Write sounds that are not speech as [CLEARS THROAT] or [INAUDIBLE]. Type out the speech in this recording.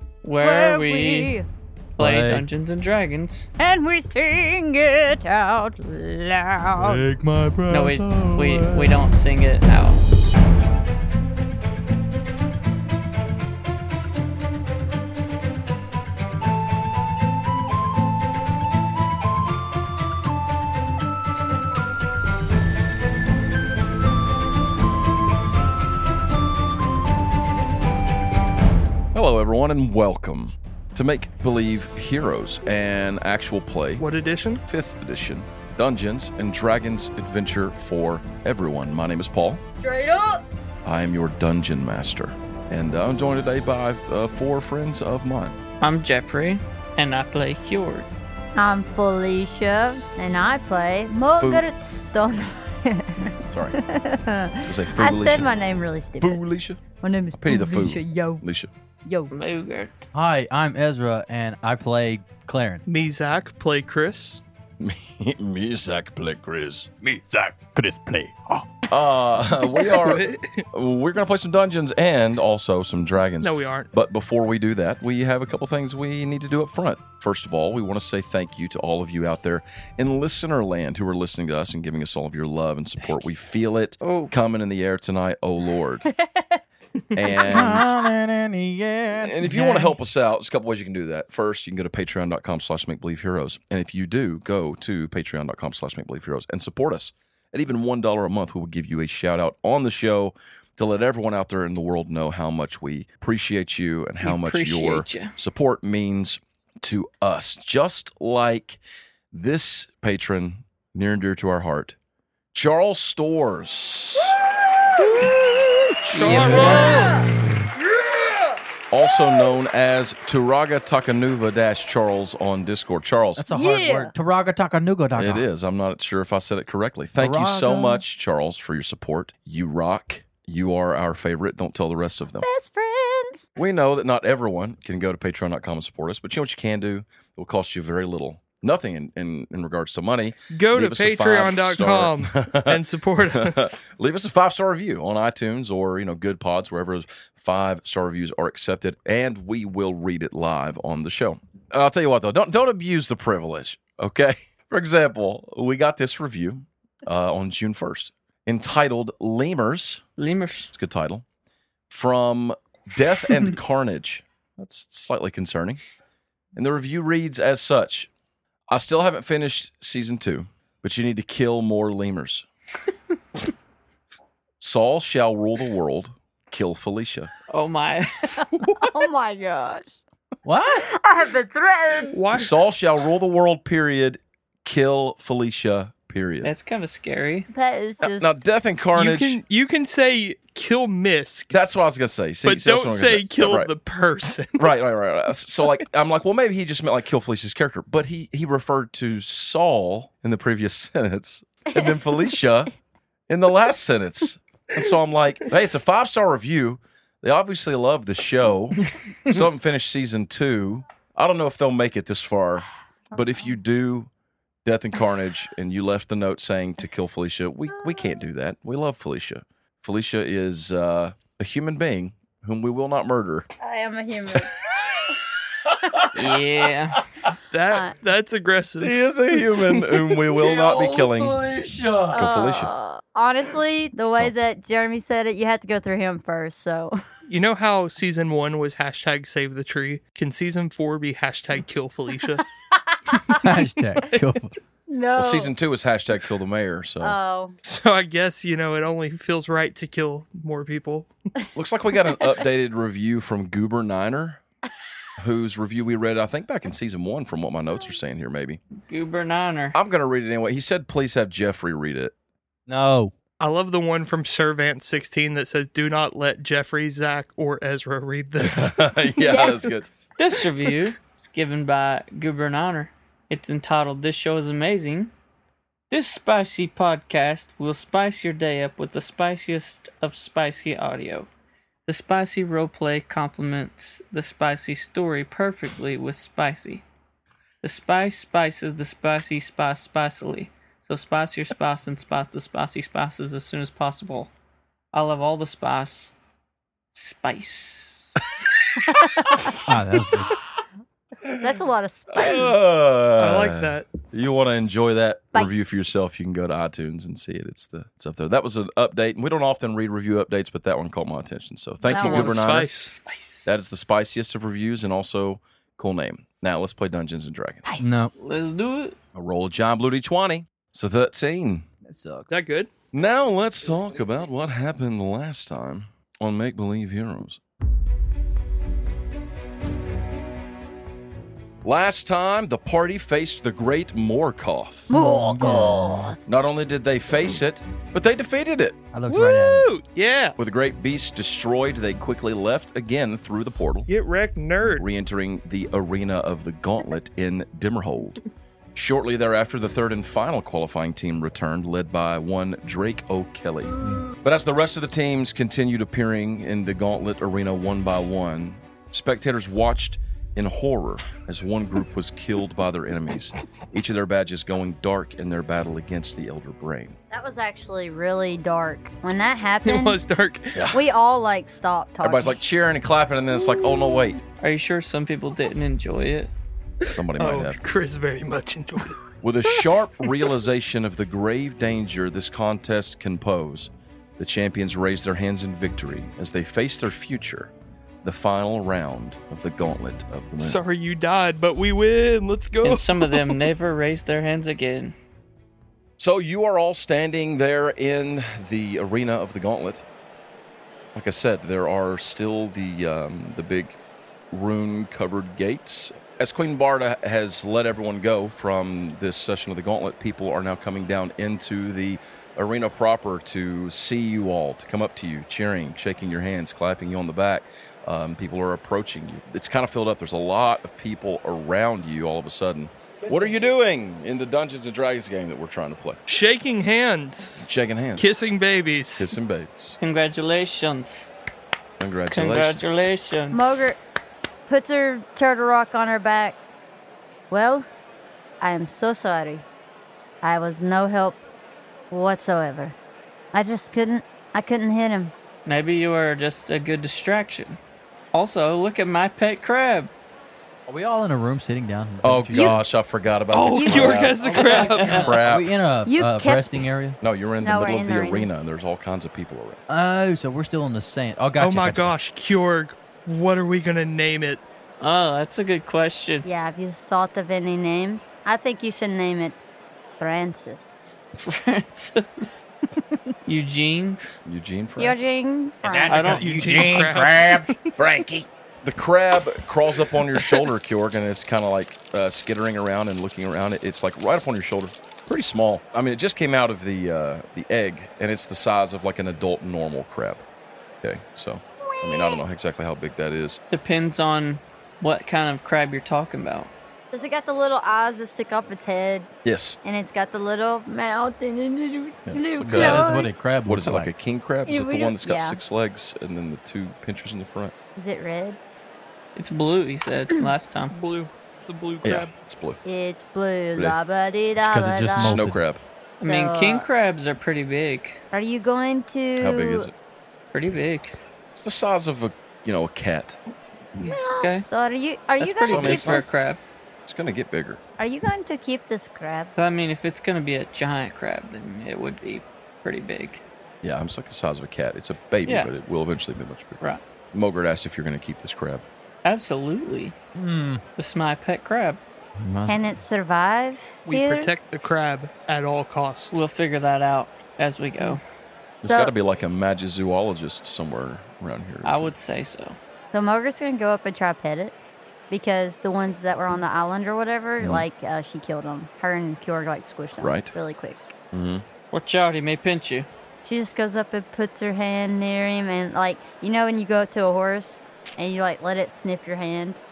where, we, play Play. Dungeons and Dragons. and we sing it out loud. Take my breath No, we we we don't sing it out. Hello, everyone, and welcome to Make Believe Heroes and Actual Play What edition? 5th Edition Dungeons and Dragons Adventure for Everyone. My name is Paul. Straight up. I am your Dungeon Master, and I'm joined today by uh, four friends of mine. I'm Jeffrey, and I play Cure. I'm Felicia, and I play Margaret Stone. Sorry. I [LAUGHS] say I Felicia. said my name really stupid. Felicia? My name is I pity the fool. Felicia. Yo, Felicia. yo. Mogert. Hi, I'm Ezra, and I play Claren. Me, Zach, play Chris. [LAUGHS] Me, Zach, play Chris. Me, Zach, Chris, play. Uh, we are, we're going to play some dungeons and also some dragons. No, we aren't. But before we do that, we have a couple things we need to do up front. First of all, we want to say thank you to all of you out there in listener land who are listening to us and giving us all of your love and support. We feel it Oh, coming in the air tonight, oh Lord. and and if you want to help us out, there's a couple ways you can do that. First, you can go to patreon.com slash makebelieveheroes. And if you do, go to patreon.com slash makebelieveheroes and support us. At even $1 a month, we will give you a shout out on the show to let everyone out there in the world know how much we appreciate you and how We much appreciate your ya. support means to us. Just like this patron near and dear to our heart, Charles Stores. also known as Turaga Takanuva dash Charles on Discord. Charles, That's a hard Yeah. word. Taraga Takanuga Daga. it is. I'm not sure if I said it correctly. Thank you so Turaga. much, Charles, for your support. You rock. You are our favorite. Don't tell the rest of them. Best friends. We know that not everyone can go to patreon.com and support us, but you know what you can do? It will cost you very little. Nothing in, in, in regards to money. Go Leave to us a five-star- [LAUGHS] patreon.com and support us. Leave us a five star review on iTunes or you know Good Pods wherever five star reviews are accepted, and we will read it live on the show. And I'll tell you what though, don't don't abuse the privilege. Okay, [LAUGHS] for example, we got this review uh, on June first entitled "Lemurs." lemurs. It's a good title from Death and Carnage. That's slightly concerning. And the review reads as such: I still haven't finished season two, but you need to kill more lemurs. Saul shall rule the world. Kill Felicia. Oh my. Oh my gosh. [LAUGHS] What? I have been threatened. Why? Saul shall rule the world. Period. Kill Felicia. [LAUGHS] Period. That's kind of scary. That is Now, just. now, death and You carnage. can, you can say kill Misk, that's what I was gonna say. See, but see, that's don't what I'm gonna say kill Right. the person. [LAUGHS] right, right, right, right. So like, I'm like, well, maybe he just meant like kill Felicia's character, but he he referred to Saul in the previous [LAUGHS] sentence, and then Felicia in the last sentence. And so I'm like, hey, it's a five star review. They obviously love the show. Still haven't finished season two. I don't know if they'll make it this far, but if you do. Death and Carnage, and you left the note saying to kill Felicia. We we can't do that. We love Felicia. Felicia is uh, a human being whom we will not murder. I am a [LAUGHS] human. Yeah. That Uh, That's aggressive. He is a [LAUGHS] human whom we will not be killing. Felicia. Go Felicia. Uh, honestly, the way that Jeremy said it, you had to go through him first. So You know how season one was hashtag save the tree? Can season four be hashtag kill Felicia? [LAUGHS] Hashtag. kill Fel- no. Well, season two is hashtag kill the mayor. So Oh, so I guess, you know, it only feels right to kill more people. looks like we got an updated review from Goober Niner, whose review we read, I think, back in season one, from what my notes are saying here. Maybe Goober Niner. I'm gonna read it anyway. He said, "Please have Jeffrey read it." [LAUGHS] No. I love the one from Servant16 that says, Do not let Jeffrey, Zach, or Ezra read [LAUGHS] this. yeah, Yeah. that's good. This review is given by Goober Niner. It's entitled This Show is Amazing. This spicy podcast will spice your day up with the spiciest of spicy audio. The spicy roleplay complements the spicy story perfectly with spicy. The spice spices the spicy spice spicily. So spice your spice and spice the spicy spices as soon as possible. I love all the spice. spice. Ah, that was good. That's a lot of spice. I I like that. [LAUGHS] Uh, You want to enjoy that Spice. review for yourself? You can go to iTunes and see it. It's the it's up there. That was an update. We don't often read review updates, but that one caught my attention. So thank That you, one. Gubernator. Spice. Spice. That is the spiciest of reviews, and also cool name. Now let's play Dungeons and Dragons. Nice. No. Let's do it. I roll a giant blue twenty, so thirteen. That sucks. Is that good? Now let's talk about what happened last time on Make Believe Heroes. Last time, the party faced the Great Morkoth. Morgoth. Not only did they face it, but they defeated it. I looked right at it. Woo! Yeah. With the great beast destroyed, they quickly left again through the portal, Get wrecked, [LAUGHS] nerd. re entering the arena of the gauntlet in Dimmerhold. Shortly thereafter, the third and final qualifying team returned, led by one Drake O'Kelly. But as the rest of the teams continued appearing in the gauntlet arena one by one, spectators watched in horror as one group was killed by their enemies, each of their badges going dark in their battle against the Elder Brain. That was actually really dark. When that It [LAUGHS] happened, was dark. we all like stopped talking. Everybody's like cheering and clapping, and then it's like, oh no, wait. Are you sure some people didn't enjoy it? Somebody might Oh, have. Chris very much enjoyed it. With a sharp realization of the grave danger this contest can pose, the champions raise their hands in victory as they face their future, the final round of the Gauntlet of the Moon. Sorry you died, but we win. Let's go. And some of them never raised their hands again. So you are all standing there in the arena of the Gauntlet. Like I said, there are still the um, the big rune-covered gates. As Queen Barda has let everyone go from this session of the Gauntlet, people are now coming down into the arena proper to see you all, to come up to you, cheering, shaking your hands, clapping you on the back. Um, people are approaching you. It's kind of filled up. There's a lot of people around you all of a sudden. What are you doing in the Dungeons and Dragons game that we're trying to play? Shaking hands. Shaking hands. Kissing babies. Kissing babies. Congratulations. Congratulations. Congratulations. Mogert puts her turtle rock on her back. Well, I am so sorry. I was no help whatsoever. I just couldn't. I couldn't hit him. Maybe you are just a good distraction. Also, look at my pet crab. Are we all in a room sitting down? Oh, Are we- gosh, I forgot about Oh, the You- York has the crap. Are crap. we in a You uh, kept- resting area? No, you're in the No, we're middle of in the the arena. arena. and there's all kinds of people around. Oh, so we're still in the sand. Oh, gotcha. Oh my gosh, gotcha. Kjorg. What are we going to name it? Oh, that's a good question. Yeah. Have you thought of any names? I think you should name it Francis. Francis. [LAUGHS] Eugene. Eugene Francis. Eugene. I Francis. don't. Eugene Krabs. The crab crawls up on your shoulder, [LAUGHS] Kjorg, and it's kind of like uh, skittering around and looking around. It- It's like right up on your shoulder. Pretty small. I mean, it just came out of the uh, the egg, and it's the size of like an adult normal crab. Okay, so I mean, I don't know exactly how big that is. Depends on what kind of crab you're talking about. Does it got the little eyes that stick up its head, Yes. and it's got the little mouth and the little, Yeah, it's little like a- That is claws? what a crab What looks is it like? A king crab? Is Yeah, it the we one don't- that's got yeah. six legs and then the two pinchers in the front? Is it red? It's blue, he [CLEARS THROAT] said last time. Blue. The blue Yeah, crab. it's blue. It's blue. Blue. La ba dee It's da 'cause it ba just da. molted. Snow crab. I mean, So, king uh, crabs are pretty big. Are you going to? How big is it? Pretty big. It's the size of a you know a cat. Okay. So are you are That's you pretty going to gonna big keep for a this crab. It's gonna get bigger. Are you going to keep this crab? But I mean, if it's going to be a giant crab, then it would be pretty big. Yeah, it's like the size of a cat. It's a baby, Yeah. but it will eventually be much bigger. Right. Mogart asked if you're gonna keep this crab. Absolutely. Hmm. This is my pet crab. Reminds- Can it survive We here? protect the crab at all costs. We'll figure that out as we go. There's So- got to be like a magic zoologist somewhere around here. I would say so. so Margaret's going to go up and try to pet it because the ones that were on the island or whatever, Mhm. like uh, she killed them. Her and Kjorg like squished them Right. really quick. hmm Watch out, he may pinch you. She just goes up and puts her hand near him and like you know when you go up to a horse and you like let it sniff your hand.